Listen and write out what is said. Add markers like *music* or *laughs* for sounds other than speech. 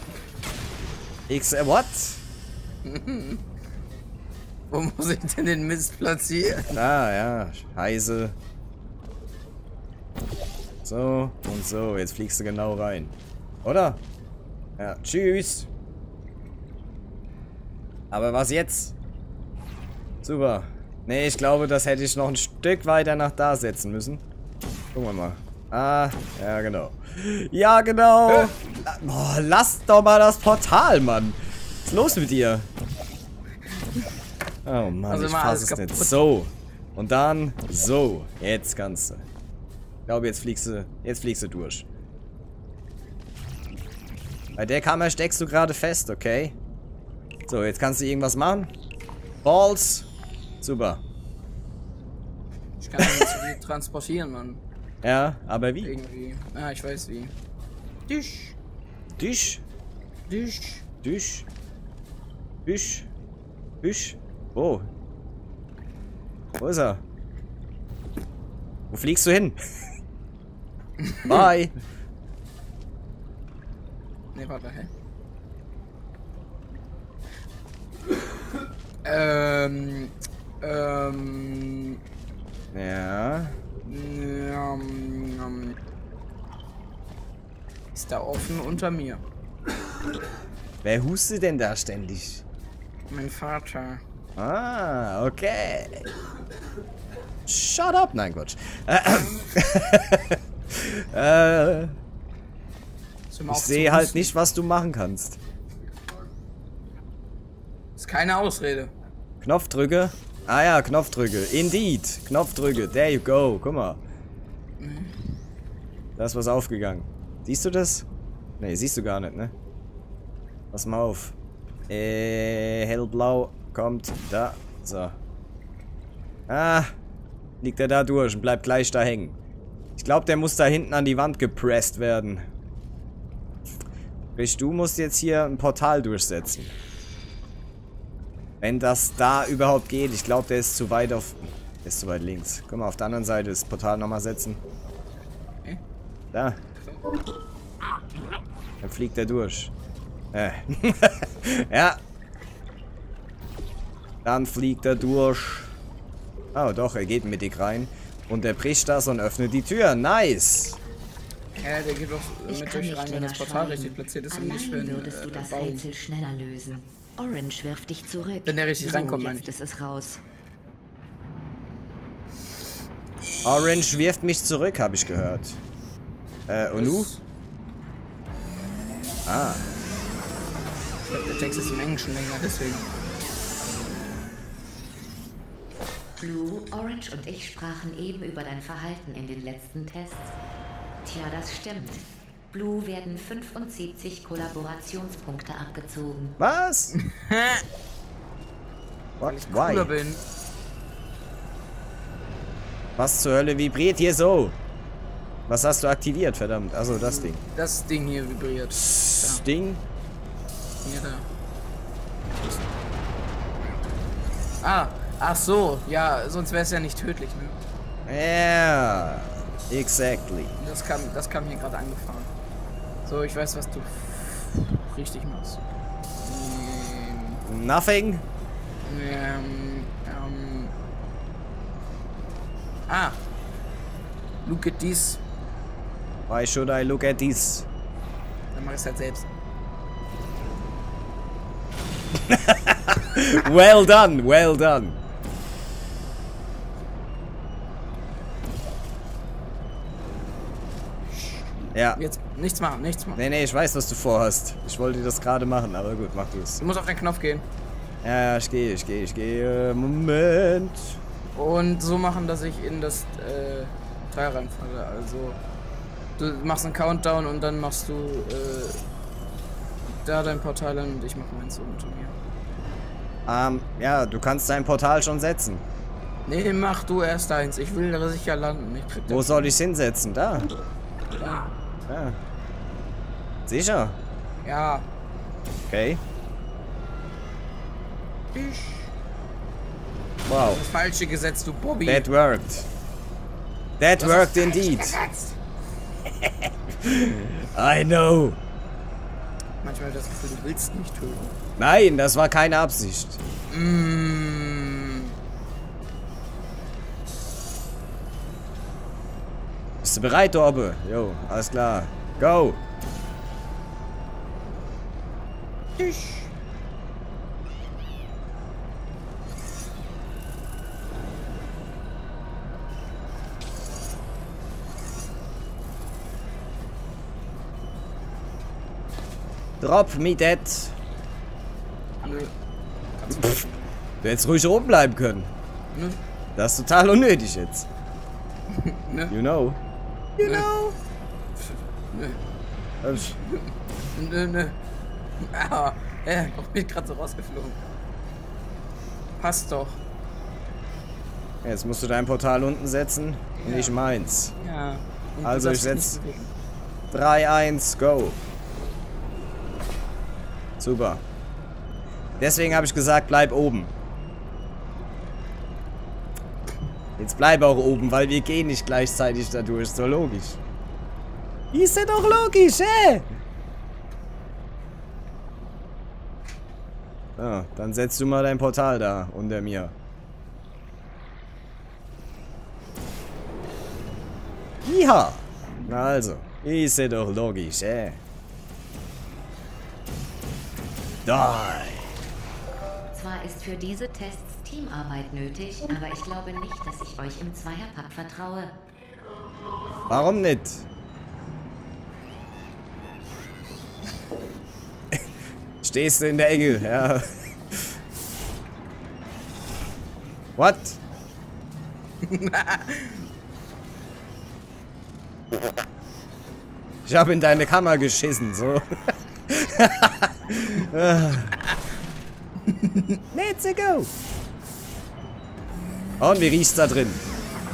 X, äh, what? *laughs* wo muss ich denn den Mist platzieren? Ah, ja, heiße. So und so, jetzt fliegst du genau rein. Oder? Ja, tschüss. Aber was jetzt? Super. Nee, ich glaube, das hätte ich noch ein Stück weiter nach da setzen müssen. Gucken wir mal. Ah, ja, genau. Ja, genau. Ah, Boah, lass doch mal das Portal, Mann. Was ist los mit dir? Oh Mann, Also ich fass es kaputt. nicht. So. Und dann so. Jetzt kannst du. Ich glaube, jetzt fliegst du, jetzt fliegst du durch. Bei der Kammer steckst du gerade fest, okay? So, jetzt kannst du irgendwas machen. Balls. Super. Ich kann nicht so viel transportieren, Mann. Ja, aber wie? Irgendwie. Ah, ich weiß wie. Dich. Dich. Dich. Dich. Dich. Dich. Wo? Wo ist er? Wo fliegst du hin? *laughs* Bye. Ne, warte, hä? Ähm. Ähm. Ja. Ähm, ähm, ist da offen unter mir. Wer hustet denn da ständig? Mein Vater. Ah, okay. Shut up. Nein, Quatsch. Äh, ich sehe halt nicht, was du machen kannst. Ist keine Ausrede. Knopfdrücke. Ah ja, Knopfdrücke. Indeed. Knopfdrücke. There you go. Guck mal. Da ist was aufgegangen. Siehst du das? Ne, siehst du gar nicht, ne? Pass mal auf. Äh, hellblau kommt da. So. Ah. Liegt er da durch und bleibt gleich da hängen. Ich glaube, der muss da hinten an die Wand gepresst werden. Du musst jetzt hier ein Portal durchsetzen. Wenn das da überhaupt geht. Ich glaube, der ist zu weit auf... Der ist zu weit links. Guck mal, auf der anderen Seite das Portal nochmal setzen. Okay. Da. Dann fliegt er durch. Äh. *laughs* ja. Dann fliegt er durch. Oh, doch, er geht mittig rein. Und er bricht das und öffnet die Tür. Nice. Ja, der geht doch Ich mit kann durch rein, wenn das Portal richtig platziert ist und Allein nicht wenn würdest du äh, das. Rätsel schneller lösen. Orange wirft dich zurück. Wenn der richtig so, reinkommt, meine jetzt ist es raus. Orange wirft mich zurück, habe ich gehört. Äh, und du? Ah. Ich glaube, der Text ist im Englischen länger, deswegen. Blue, Orange und ich sprachen eben über dein Verhalten in den letzten Tests. Tja, das stimmt. Blue werden 75 Kollaborationspunkte abgezogen. Was? *laughs* What? Cooler Why? bin. Was zur Hölle vibriert hier so? Was hast du aktiviert, verdammt? Also das Ding. Das Ding hier vibriert. Das Ding? Hier, da. Ah, ach so. Ja, sonst wäre es ja nicht tödlich, ne? Yeah. Exactly. Das kam, das kam hier gerade angefahren. So, ich weiß, was du richtig machst. Ähm, Nothing? ähm, ähm. Ah. Look at this. Why should I look at this? Dann mach es halt selbst. *laughs* Well done, well done. Ja. Jetzt nichts machen, nichts machen. Nee, nee, ich weiß, was du vorhast. Ich wollte das gerade machen, aber gut, mach du es. Du musst auf den Knopf gehen. Ja, ja, ich gehe, ich gehe, ich gehe. Moment. Und so machen, dass ich in das äh, Teil reinfalle. Also, du machst einen Countdown und dann machst du äh, da dein Portal an und ich mach meins unter mir. Ähm, ja, du kannst dein Portal schon setzen. Nee, mach du erst eins. Ich will da sicher landen. Wo soll ich hinsetzen? Da. Ja. Ja. Sicher? ja. Okay. Ich. Wow. Das falsche Gesetz, du Bobby. That worked. That Das worked indeed. *laughs* I know. Manchmal das Gefühl, du willst nicht töten. Nein, das war keine Absicht. Mm. Bist du bereit, Orbe? Jo, alles klar. Go. Ich. Drop me that. Nö. Du hättest ruhig oben bleiben können. Nö. Das ist total unnötig jetzt. *laughs* Ne? You know. You know. Nö. Nö, nö. Ah, äh, ich bin gerade so rausgeflogen. Passt doch. Jetzt musst du dein Portal unten setzen und Ja. ich meins. Ja. Also, ich setz- nicht bewegen. 3, 1, go. Super. Deswegen habe ich gesagt, bleib oben. Jetzt bleib auch oben, weil wir gehen nicht gleichzeitig dadurch. Ist doch logisch. Ist ja doch logisch, hä? Ah, dann setzt du mal dein Portal da unter mir. Ja. Na also, ist ja doch logisch, hä? Die. Zwar ist für diese Tests Teamarbeit nötig, aber ich glaube nicht, dass ich euch im Zweierpack vertraue. Warum nicht? Stehst du in der Ecke, ja. What? Ich habe in deine Kammer geschissen, so. Äh. Let's go! Und wie riecht's da drin?